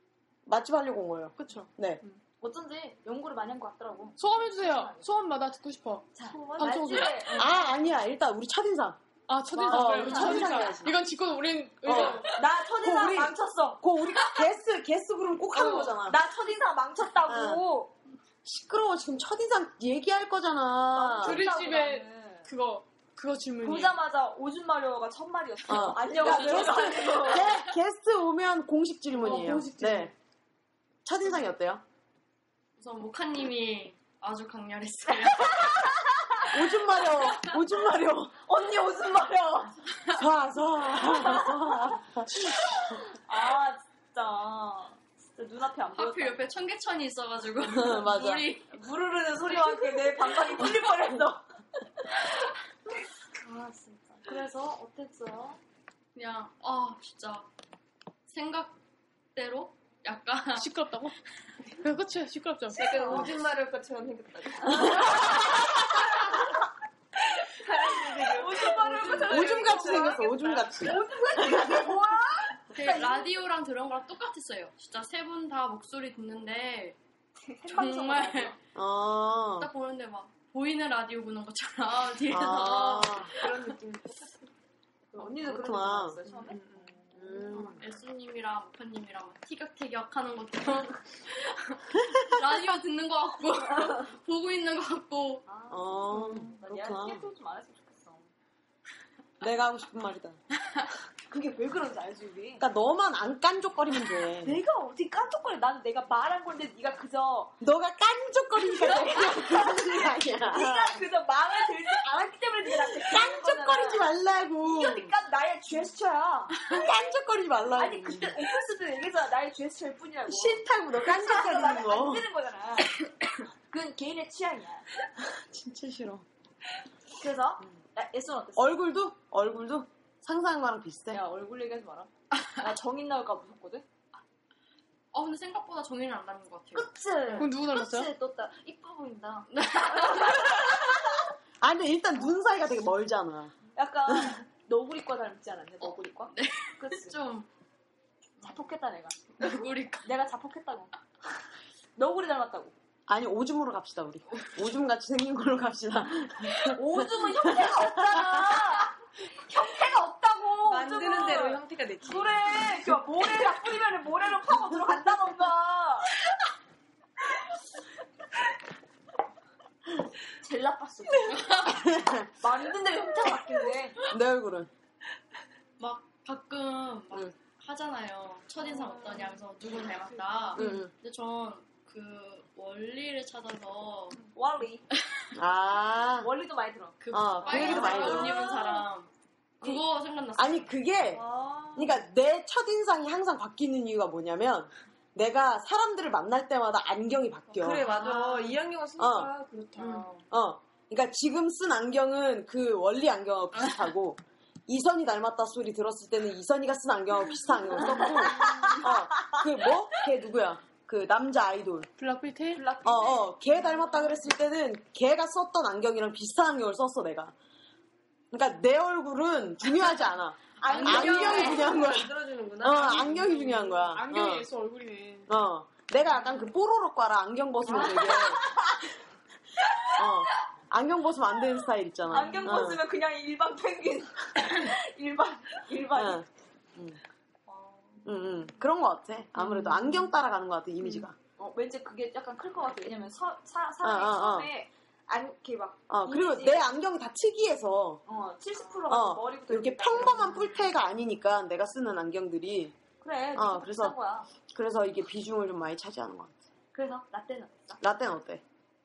맛집 하려고 온 거예요. 그쵸? 네. 어쩐지 연구를 많이 한 것 같더라고. 소감해주세요. 소감마다 듣고 싶어. 자, 방청 소감. 아, 아니야. 일단 우리 첫인상. 아, 첫인상. 어, 그래, 우리 첫인상. 첫인상이야지. 이건 지건 우린 의견. 어. 나 첫인상 어, 우리- 망쳤어. 그 우리 게스 게스 그룹 꼭 어. 하는 거잖아. 나 첫인상 망쳤다고. 그 시끄러워. 지금 첫인상 얘기할 어, 거잖아. 둘이- 우리 집에 나는. 그거, 그거 질문이. 보자마자 오줌 마려워가 첫 말이었어. 어. 안녕하세요. 게, 게스트 오면 공식 질문이에요. 어, 공식 질문. 네. 첫인상이 어때요? 우선 모카님이 아주 강렬했어요. 오줌 마려, 오줌 마려, 언니 오줌 마려워. 사, 사, 사. 아 진짜. 진짜 눈앞에 안 보여. 하필 옆에 청계천이 있어가지고 맞아. 물이 물 흐르는 소리와 함께 내 방방이 풀릴 뻔했어. 아 진짜. 그래서 어땠어요? 그냥 아 진짜 생각대로 약간 시끄럽다고? 어. 그래, 그치? 시끄럽죠? 약간 오줌 마를 것처럼 생겼다고. 오줌 마려운 거 오줌 같이 생겼어, 오줌 같이. 그 라디오랑 들은 거랑 똑같았어요. 진짜 세 분 다 목소리 듣는데 정말 아. 딱 보는데 막 보이는 라디오 보는 것처럼 아. 뒤에서 그런 느낌. 언니도 그런 거 그렇구나. 없어요 처음에? 음. 엘수님이랑 모카님이랑 막 티격태격 하는 것도 라디오 듣는 것 같고 보고 있는 것 같고 아, 어, 나 얘한테 그렇구나. 깨도 좀안 했으면 좋겠어. 내가 하고 싶은 말이다. 그게 왜 그런지 알지 우리? 네? 그러니까 너만 안 깐족거리면 돼. 내가 어디 깜짝거려. 나는 내가 말한 건데 네가 그저 너가 깐족거리니까 내가 그런 게 아니야. 네가 그저 마음에 들지 않았기 때문에 네가 나한테 깐족거리지 말라고. 그러니까 나의 제스처야. 깐족거리지 말라고. 아니 그때 오픈스 때 얘기했잖아. 나의 제스처일 뿐이라고. 싫다고 너 그래서 나는 깐족거리는 안 거. 쓰는 거잖아. 그건 개인의 취향이야. 진짜 싫어. 그래서 나 예선 어땠어? 얼굴도? 얼굴도? 상상한 거랑 비슷해. 야 얼굴 얘기하지 마라. 나 정인 나올까 무섭거든. 어 근데 생각보다 정리는 안 나는 것 같아요. 네, 그치. 그럼 누구 닮았어요? 그치 떴다. 이뻐 보인다. 아, 근데 일단 눈 사이가 되게 멀잖아. 약간 너구리과 닮지 않았냐? 너구리과? 네. 그치. 좀 자폭했다 내가. 얼굴이 내가 자폭했다고. 너구리 닮았다고. 아니 오줌으로 갑시다 우리. 오줌 같이 생긴 걸로 갑시다. 오줌은 형태가 없잖아. 형태가 없다고. 만드는 오줌은. 대로 형태가 됐지. 그래. 그 모래를 뿌리면 모래로 파고 들어간다던가. 젤 나빴어. 만든 대로 형태가 바뀌네. 내 얼굴은. 막 가끔 막 응. 하잖아요. 첫인상 어떠냐 하면서 누구 닮았다. 응. 근데 전 그 원리를 찾아서 원리. 아. 원리도 많이 들어. 그 어, 그 빨간 얘기도 많이 옷 들어. 입은 사람 그거 생각났어요. 아니 그게 아. 그러니까 내 첫인상이 항상 바뀌는 이유가 뭐냐면 내가 사람들을 만날 때마다 안경이 바뀌어. 그래 맞아. 이양경은 쓰니까 그렇다. 음. 어. 그러니까 지금 쓴 안경은 그 원리 안경하고 비슷하고 이선이 닮았다 소리 들었을 때는 이선이가 쓴 안경하고 비슷한 안경을 썼고 어. 그 뭐? 걔 누구야? 그 남자 아이돌. 블락비트? 어, 어. 걔 닮았다 그랬을 때는 걔가 썼던 안경이랑 비슷한 안경을 썼어 내가. 그러니까 내 얼굴은 중요하지 않아. 안경이 중요한 거야. 만들어주는구나. 어, 안경이 중요한 거야. 안경이 어. 예수 얼굴이네. 어. 내가 약간 그 뽀로로과라 안경 벗으면 되게. 어. 안경 벗으면 안 되는 스타일 있잖아. 안경 벗으면 그냥 일반 펭귄. 일반, 일반. 응. 응. 어. 응, 응. 그런 것 같아. 음. 아무래도 안경 따라가는 것 같아, 이미지가. 어, 왠지 그게 약간 클 것 같아. 왜냐면 서, 사, 사람이 어, 어, 어. 처음에 안, 이렇게 막, 어, 그리고 이미지. 내 안경이 다 특이해서. 어, 70%가 어, 머리부터 이렇게 딱 평범한 뿔테가 아니니까 내가 쓰는 안경들이. 그래, 어, 어, 그래서- 그래서. 거야. 그래서 이게 비중을 좀 많이 차지하는 것 같아. 그래서, 나 때는 어땠어? 라떼는 어때?